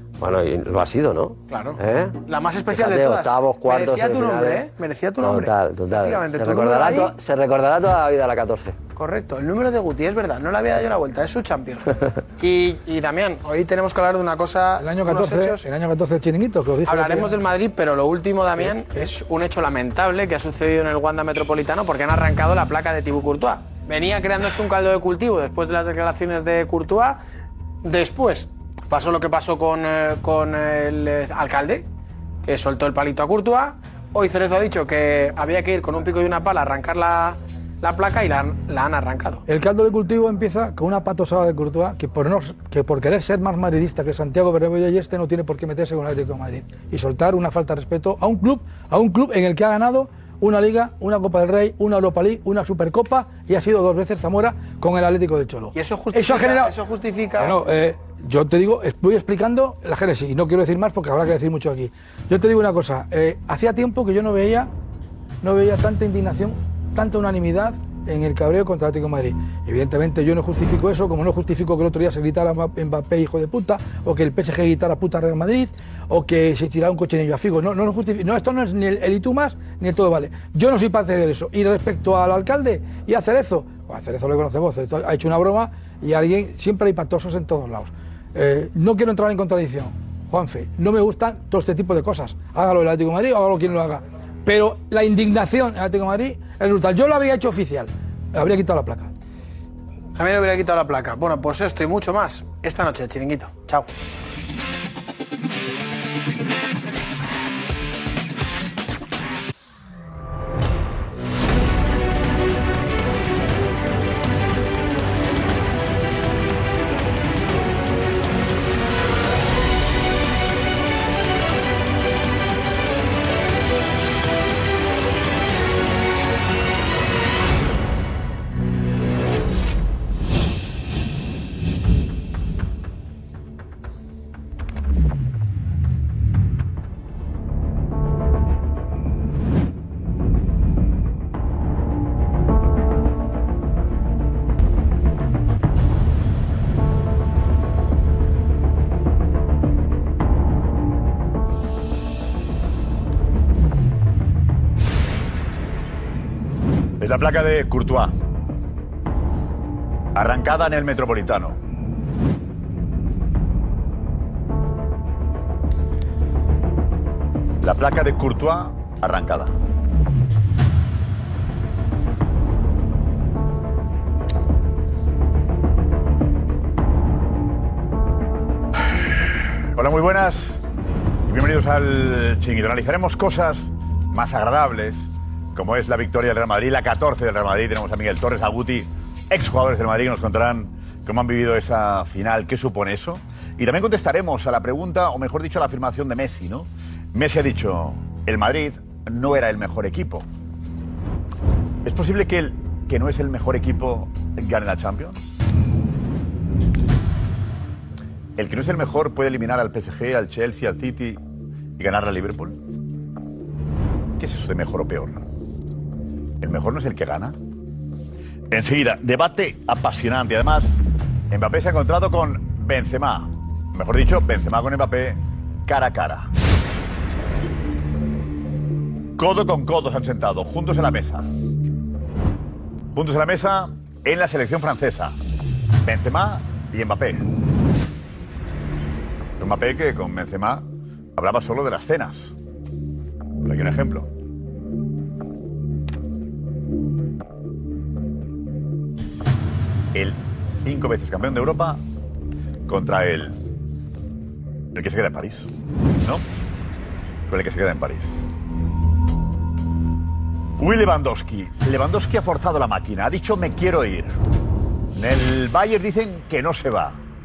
Bueno, y lo ha sido, ¿no? Claro. ¿Eh? La más especial Fíjate, de todas. Octavos, cuartos, Merecía tu nombre, semifinales. ¿eh? Merecía tu nombre. Total, total. Prácticamente Se tu número recordará, ahí. to- se recordará toda la vida la 14. Correcto, el número de Guti es verdad, no le había dado yo la vuelta, es su champion. y, y Damián, hoy tenemos que hablar de una cosa. El año unos 14, hechos. el año 14 de chiringuito, que os dije. Hablaremos que- Eh, del Madrid, pero lo último, Damián, es un hecho lamentable que ha sucedido en el Wanda Metropolitano porque han arrancado la placa de Thibaut Courtois. Venía creándose un caldo de cultivo después de las declaraciones de Courtois. Después pasó lo que pasó con, eh, con el eh, alcalde, que soltó el palito a Courtois. Hoy Cerezo ha dicho que había que ir con un pico y una pala a arrancar la, la placa y la, han- la han arrancado. El caldo de cultivo empieza con una patosada de Courtois que por, no, que por querer ser más madridista que Santiago Bernabéu y este no tiene por qué meterse con el Atlético de Madrid y soltar una falta de respeto a un club, a un club en el que ha ganado una Liga, una Copa del Rey, una Europa League, una Supercopa y ha sido dos veces Zamora con el Atlético de Cholo. Y eso justifica. ha generado- eso justifica- Bueno, eh, yo te digo, voy explicando la génesis y no quiero decir más porque habrá que decir mucho aquí. Yo te digo una cosa, eh, hacía tiempo que yo no veía, no veía tanta indignación, tanta unanimidad en el cabreo contra el Atlético de Madrid. Evidentemente yo no justifico eso, como no justifico que el otro día se gritara Mba- Mbappé hijo de puta, o que el PSG gritara puta Real Madrid, o que se tirara un cochinillo a Figo. No, no, lo justifico. no esto no es ni el, el y tú más, ni el todo vale. Yo no soy parte de eso. Y respecto al alcalde y a Cerezo, pues a Cerezo lo conocemos, Cerezo ha hecho una broma y alguien, siempre hay patosos en todos lados. Eh, no quiero entrar en contradicción, Juanfe, no me gustan todo este tipo de cosas. Hágalo el Atlético de Madrid o hágalo quien lo haga. Pero la indignación en Atlético de Madrid es brutal. Yo lo habría hecho oficial, habría quitado la placa. A mí me hubiera quitado la placa. Bueno, pues esto y mucho más esta noche, chiringuito. Chao. Es la placa de Courtois. Arrancada en el Metropolitano. La placa de Courtois arrancada. Hola, muy buenas y bienvenidos al Chiringuito. Analizaremos cosas más agradables, como es la victoria del Real Madrid, la 14 del Real Madrid. Tenemos a Miguel Torres, a Guti, exjugadores del Madrid que nos contarán cómo han vivido esa final, qué supone eso. Y también contestaremos a la pregunta, o mejor dicho, a la afirmación de Messi, ¿no? Messi ha dicho, el Madrid no era el mejor equipo. ¿Es posible que el que no es el mejor equipo gane la Champions? ¿El que no es el mejor puede eliminar al PSG, al Chelsea, al City y ganar a Liverpool? ¿Qué es eso de mejor o peor? ¿El mejor no es el que gana? Enseguida, debate apasionante. Además, Mbappé se ha encontrado con Benzema. Mejor dicho, Benzema con Mbappé cara a cara. Codo con codo se han sentado, juntos en la mesa. Juntos en la mesa en la selección francesa. Benzema y Mbappé. Mbappé que con Benzema hablaba solo de las cenas. Por aquí un ejemplo. El cinco veces campeón de Europa contra el, el que se queda en París. ¿No? Con el que se queda en París. Uy, Lewandowski. Lewandowski ha forzado la máquina. Ha dicho me quiero ir. En el Bayern dicen que no se va.